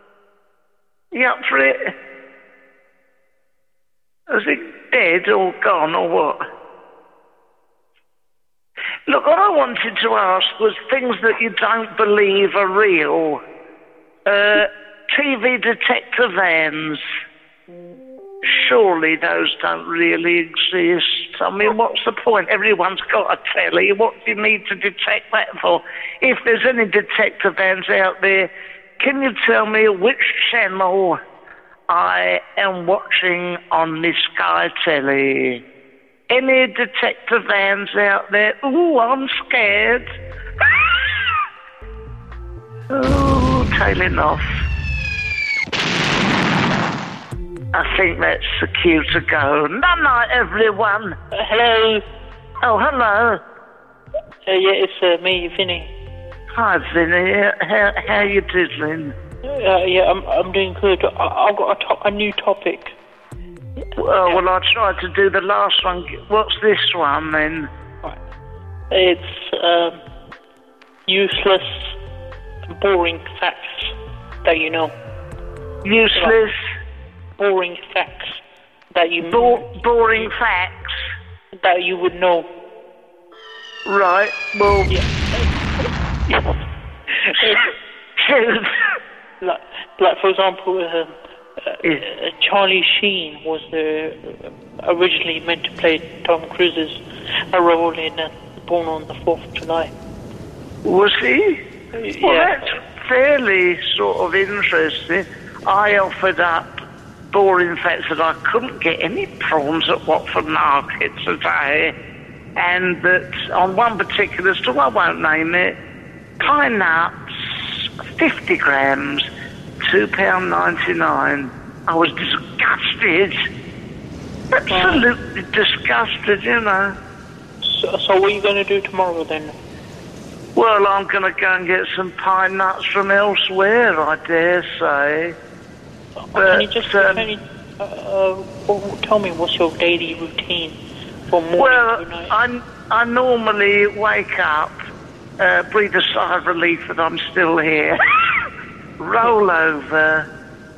You up for it? Is it dead or gone or what? Look, what I wanted to ask was things that you don't believe are real. Uh, TV detector vans. Surely those don't really exist. I mean, what's the point? Everyone's got a telly. What do you need to detect that for? If there's any detector vans out there, can you tell me which channel I am watching on this Sky telly? Any detector vans out there? Ooh, I'm scared. Ooh, tailing off. I think that's the cue to go. Night night, everyone. hello. Oh, hello. Uh, yeah, it's uh, me, Vinny. Hi, Vinny. How how you doing? Uh, yeah, I'm I'm doing good. I, I've got a, to- a new topic. Well, well, I tried to do the last one. What's this one then? It's um, useless, boring facts that you know. Useless. boring facts that you. Bo- boring facts that you would know. Right. Well. like, like for example, um, uh, uh, Charlie Sheen was uh, originally meant to play Tom Cruise's uh, role in uh, Born on the Fourth of July. Was he? Well, yeah. that's fairly sort of interesting. I offered up boring facts that I couldn't get any prawns at Watford Market today, and that on one particular store, I won't name it, Pine nuts, 50 grams, £2.99. I was disgusted. Absolutely disgusted, you know. So, so what are you going to do tomorrow then? Well, I'm going to go and get some pine nuts from elsewhere, I dare say. can you just um, can you, uh, uh, w- tell me what's your daily routine for morning Well, to night? I, I normally wake up, uh, breathe a sigh of relief that I'm still here, roll over,